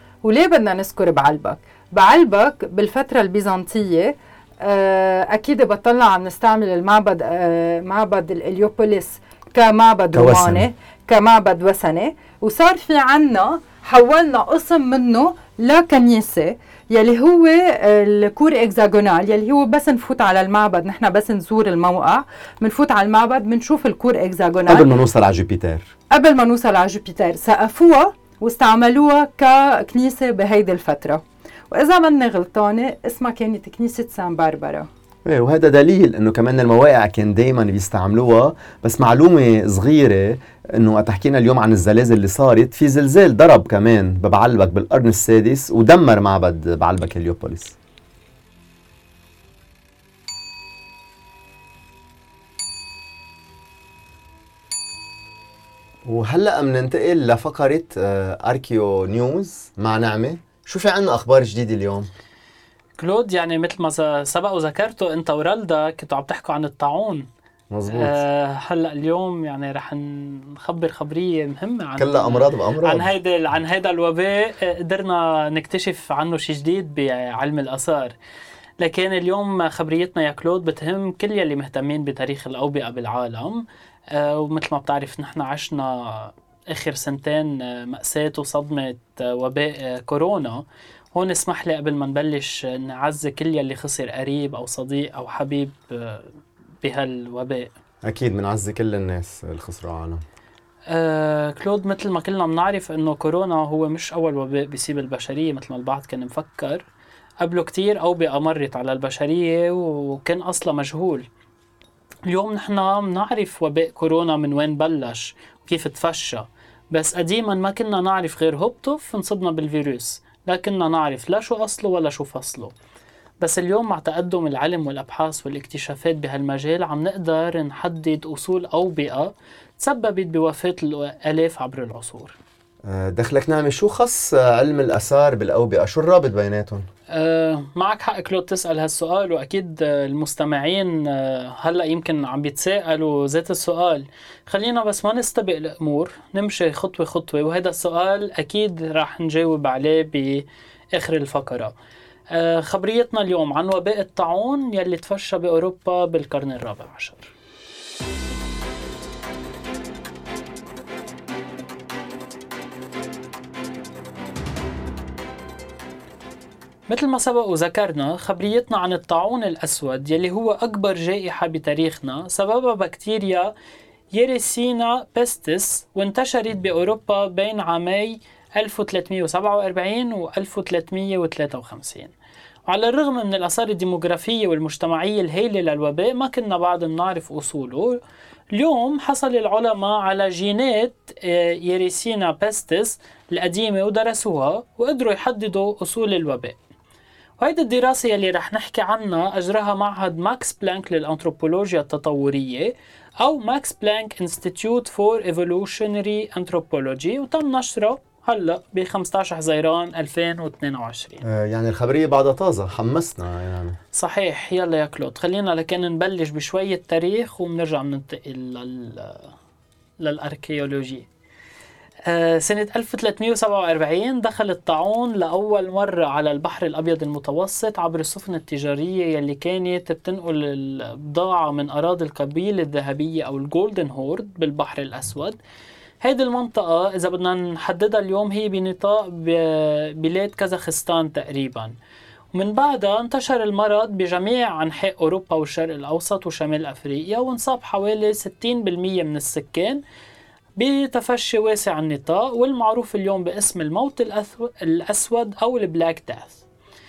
وليه بدنا نذكر بعلبك؟ بعلبك بالفترة البيزنطية آه، أكيد بطلنا عم نستعمل المعبد آه، معبد الإليوبوليس كمعبد روماني كمعبد وثني. وصار في عنا حولنا قسم منه لكنيسه يلي هو الكور اكزاجونال يلي هو بس نفوت على المعبد نحن بس نزور الموقع بنفوت على المعبد بنشوف الكور اكزاجونال قبل ما نوصل على جوبيتر. قبل ما نوصل على جوبيتر سقفوها واستعملوها ككنيسة بهيدي الفترة. وإذا ماني غلطانه اسمها كانت كنيسه سان باربرا. إيه وهذا دليل إنه كمان المواقع كان دائما بيستعملوها. بس معلومة صغيرة إنه وقت حكينا اليوم عن الزلازل اللي صارت. في زلزال ضرب كمان ببعلبك بالقرن السادس ودمر معبد بعلبك هليوبوليس. وهلأ بننتقل لفقرة اركيو نيوز مع نعمة. شو في عنا أخبار جديدة اليوم؟ كلود يعني مثل ما سبق وذكرته انت ورالدا كنتوا عم تحكوا عن الطاعون. مزبوط آه هلأ اليوم يعني رح نخبر خبرية مهمة عن كلها أمراض بأمراض. عن هيدا عن هيدا الوباء آه، قدرنا نكتشف عنه شيء جديد بعلم الآثار. لكن اليوم خبريتنا يا كلود بتهم كل يلي مهتمين بتاريخ الأوبئة بالعالم. آه ومثل ما بتعرف نحن عشنا آخر سنتين آه، مأساة وصدمة آه، وباء كورونا. هون اسمح لي قبل ما نبلش نعزي كل يلي خسر قريب أو صديق أو حبيب بهالوباء. أكيد بنعزي كل الناس اللي خسروا عالم. آه كلود مثل ما كلنا بنعرف إنه كورونا هو مش أول وباء بيصيب البشرية مثل ما البعض كان مفكر. قبله كتير أوبئة مرت على البشرية وكان أصلا مجهول. اليوم نحن بنعرف وباء كورونا من وين بلش وكيف تفشى. بس قديما ما كنا نعرف غير هبطف انصبنا بالفيروس. لا كنا نعرف لا شو أصله ولا شو فصله بس اليوم مع تقدم العلم والأبحاث والاكتشافات بهالمجال عم نقدر نحدد أصول اوبئه تسببت بوفاة الالاف عبر العصور. آه، دخلك نعمة شو خص علم الآثار بالأوبئة؟ شو الرابط بيناتهم؟ أه معك حق كلود تسأل هالسؤال وأكيد المستمعين أه هلأ يمكن عم بيتساءلوا ذات السؤال خلينا بس ما نستبق الأمور نمشي خطوة خطوة وهذا السؤال أكيد راح نجاوب عليه بآخر الفقرة آه، خبريتنا اليوم عن وباء الطاعون يلي تفشى بأوروبا بالقرن الرابع عشر مثل ما سبق وذكرنا خبريتنا عن الطاعون الأسود يلي هو أكبر جائحة بتاريخنا سببها بكتيريا ييريسينا بيستس وانتشرت بأوروبا بين عامي 1347 و 1353 وعلى الرغم من الآثار الديموغرافية والمجتمعية الهائلة للوباء ما كنا بعد بنعرف أصوله. اليوم حصل العلماء على جينات آه، يريسينا بيستس القديمة ودرسوها وقدروا يحددوا أصول الوباء. وهيدي الدراسة يلي رح نحكي عنها أجراها معهد ماكس بلانك للأنثروبولوجيا التطورية أو ماكس بلانك إنستيتيوت فور إيفولوشنري أنثروبولوجي وتم نشره هلأ ب 15 حزيران 2022 آه يعني الخبرية بعدها طازة حمسنا يعني. صحيح يلا يا كلود. خلينا لكن نبلش بشوية تاريخ وبنرجع بننتقل لل للاركيولوجي سنة 1347 دخل الطاعون لأول مرة على البحر الأبيض المتوسط عبر السفن التجارية يلي كانت بتنقل البضاعة من أراضي القبيلة الذهبية أو الجولدن هورد بالبحر الأسود. هيدي المنطقة إذا بدنا نحددها اليوم هي بنطاق بلاد كازاخستان تقريبا. ومن بعدها انتشر المرض بجميع أنحاء أوروبا والشرق الأوسط وشمال أفريقيا وانصاب حوالي 60% من السكان. بتفشي واسع النطاق والمعروف اليوم باسم الموت الأسود أو البلاك داث